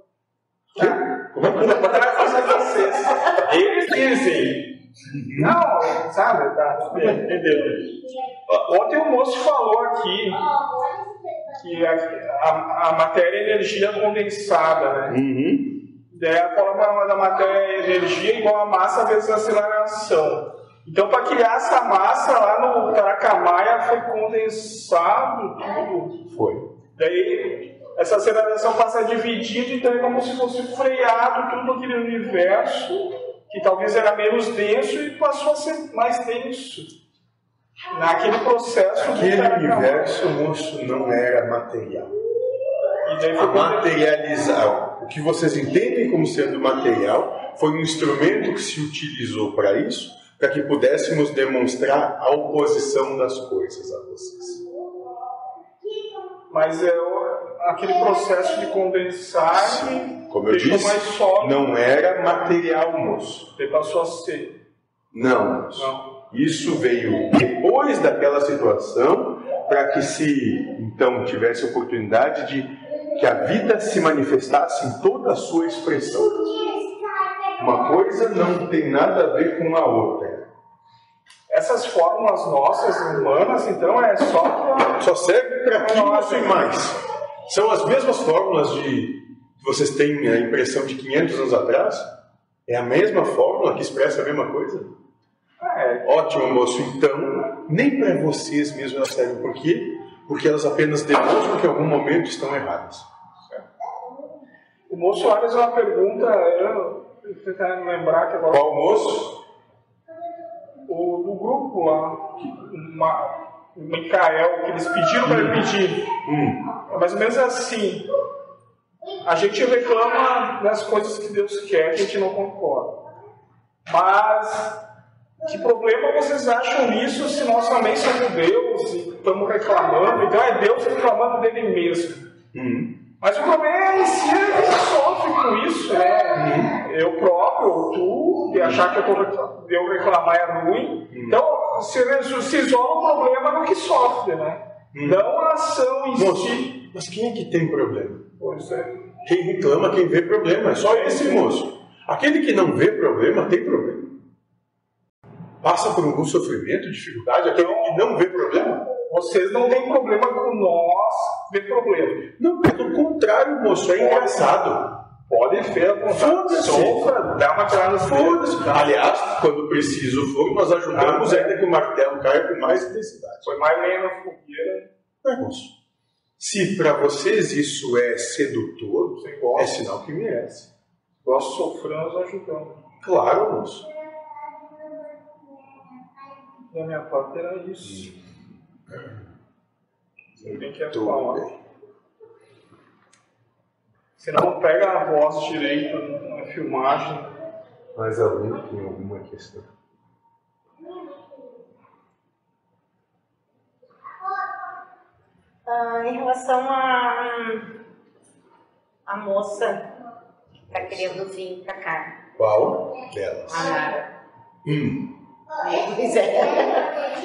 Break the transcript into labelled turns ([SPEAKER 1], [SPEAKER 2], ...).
[SPEAKER 1] Tá? Vou botar nas costas de vocês. Eles dizem. Não, sabe? Tá, entendeu? Ontem o moço falou aqui que a, a, a matéria é energia condensada, né?
[SPEAKER 2] Uhum.
[SPEAKER 1] Daí a forma da matéria é energia igual a massa vezes a aceleração. Então, para criar essa massa lá no Caracamaia foi condensado tudo.
[SPEAKER 2] Foi.
[SPEAKER 1] Daí essa aceleração passa dividida, então é como se fosse freado tudo aquele universo que talvez era menos denso e passou a ser mais denso. Naquele processo
[SPEAKER 2] Aquele universo, moço, não era material.
[SPEAKER 1] E daí foi
[SPEAKER 2] materializar. O que vocês entendem como sendo material foi um instrumento que se utilizou para isso, para que pudéssemos demonstrar a oposição das coisas a vocês.
[SPEAKER 1] Mas é aquele processo de condensar que
[SPEAKER 2] Como eu disse, não era material, moço.
[SPEAKER 1] Ele passou a ser.
[SPEAKER 2] Não, moço.
[SPEAKER 1] Não.
[SPEAKER 2] Isso veio depois daquela situação para que se então tivesse oportunidade de que a vida se manifestasse em toda a sua expressão. Uma coisa não tem nada a ver com a outra.
[SPEAKER 1] Essas fórmulas nossas, humanas, então, é só.
[SPEAKER 2] Só serve para aquilo e mais. São as mesmas fórmulas de que vocês têm a impressão de 500 anos atrás? É a mesma fórmula que expressa a mesma coisa?
[SPEAKER 1] É,
[SPEAKER 2] Ótimo, moço. Então, nem para vocês mesmo elas servem. Por quê? Porque elas apenas demonstram que em algum momento estão erradas.
[SPEAKER 1] o moço Soares uma pergunta, eu tentando lembrar que agora.
[SPEAKER 2] Qual moço?
[SPEAKER 1] O do grupo lá, uma, o Micael, que eles pediram para ele pedir.
[SPEAKER 2] Hum.
[SPEAKER 1] É mais ou menos assim. A gente reclama das coisas que Deus quer que a gente não concorda. Mas que problema vocês acham nisso se nós também somos Deus e estamos reclamando? Então é Deus reclamando dele mesmo.
[SPEAKER 2] Hum.
[SPEAKER 1] Mas o problema é em si é sofre com isso, né? Eu próprio, ou tu, e achar que eu, tô, eu reclamar é ruim. Então se, se isola o problema no que sofre, né? Não a ação em
[SPEAKER 2] Moço,
[SPEAKER 1] si.
[SPEAKER 2] mas quem é que tem problema?
[SPEAKER 1] Pois é.
[SPEAKER 2] Quem reclama, quem vê problema. É só esse moço. Aquele que não vê problema, tem problema. Passa por algum sofrimento, dificuldade. Aquele que não vê problema.
[SPEAKER 1] Vocês não têm problema com nós ver problema.
[SPEAKER 2] Não, pelo contrário, moço. É engraçado.
[SPEAKER 1] Pode ver a vontade.
[SPEAKER 2] Foda-se.
[SPEAKER 1] Sofra, dá uma tirada nos
[SPEAKER 2] Foda-se.
[SPEAKER 1] dedos. Dá-
[SPEAKER 2] Aliás, quando preciso for, nós ajudamos
[SPEAKER 1] Ah,
[SPEAKER 2] ainda que o martelo caia com mais intensidade.
[SPEAKER 1] Foi mais lenha na fogueira.
[SPEAKER 2] É, moço. Se para vocês isso é sedutor,
[SPEAKER 1] Você
[SPEAKER 2] é sinal que merece.
[SPEAKER 1] Gosto sofrendo, nós ajudamos.
[SPEAKER 2] Claro, moço.
[SPEAKER 1] Da minha parte era isso. Você tem que
[SPEAKER 2] Tudo
[SPEAKER 1] falar.
[SPEAKER 2] bem.
[SPEAKER 1] Senão não pega a voz direito na filmagem.
[SPEAKER 2] Mas alguém tem alguma questão?
[SPEAKER 3] Ah, em relação a a moça que está querendo vir para cá,
[SPEAKER 2] Qual delas?
[SPEAKER 3] a Nara.
[SPEAKER 2] Hum.
[SPEAKER 3] Pois é.